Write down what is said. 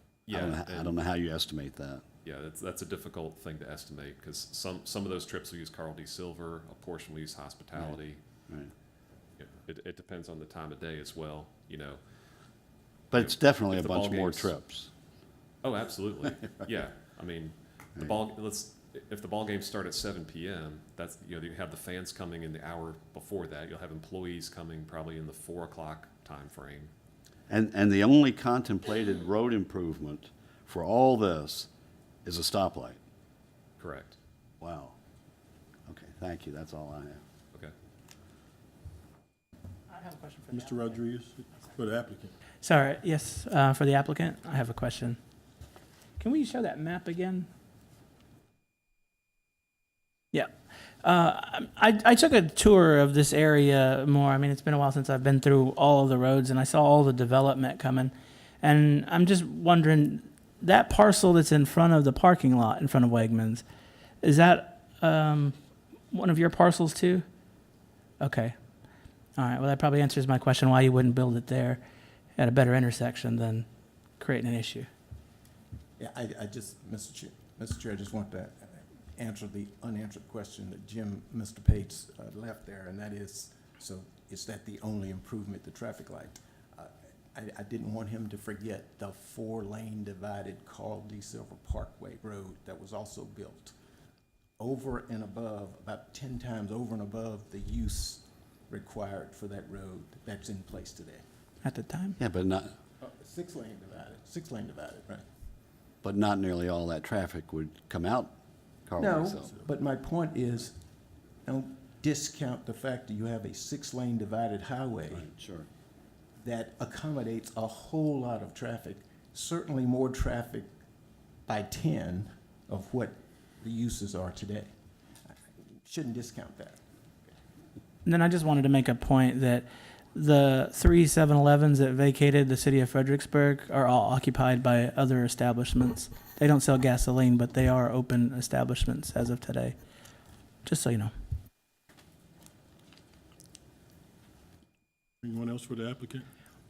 yeah, know- I and- don't know how you estimate that. yeah, that's, that's a difficult thing to estimate, because some, some of those trips will use Carl D. Silver, a portion will use hospitality. Right. Yeah, It, it depends on the time of day as well, you know. But it's definitely a If the bunch ball more game's- trips. Oh, absolutely, yeah, I mean, the ball, let's, if the ball games start at seven PM, that's, you know, you have the fans coming in the hour before that, you'll have employees coming probably in the four o'clock timeframe. And, and the only contemplated road improvement for all this is a stoplight. Correct. Wow. Okay, thank you. That's all I have. Okay. I have a question for the Mr. applicant. Rodriguez, for the applicant. Sorry, yes, uh, for the applicant, I have a question. Can we show that map again? Yeah. Uh, I, I took a tour of this area more. I mean, it's been a while since I've been through all of the roads and I saw all the development coming. And I'm just wondering, that parcel that's in front of the parking lot in front of Wegmans, is that um, one of your parcels too? Okay. All right, well, that probably answers my question why you wouldn't build it there at a better intersection than creating an issue. Yeah, I, I just, Mr. Chair, Mr. Chair, I just want to answer the unanswered question that Jim, Mr. Page, uh, left there, and that is, so is that the only improvement, the traffic light? Uh, I, I didn't want him to forget the four-lane divided Carl D. Silver Parkway Road that was also built over and above, about ten times over and above the use required for that road that's in place today. At the time, Yeah, but not, Uh, Six-lane divided, six-lane divided, right? but not nearly all that traffic would come out Carl No, Lake South. but my point is, don't discount the fact that you have a six-lane divided highway Sure. that accommodates a whole lot of traffic, certainly more traffic by ten of what the uses are today. Shouldn't discount that. And then I just wanted to make a point that the three 7-Elevens that vacated the city of Fredericksburg are all occupied by other establishments. They don't sell gasoline, but they are open establishments as of today. Just so you know. Anyone else for the applicant?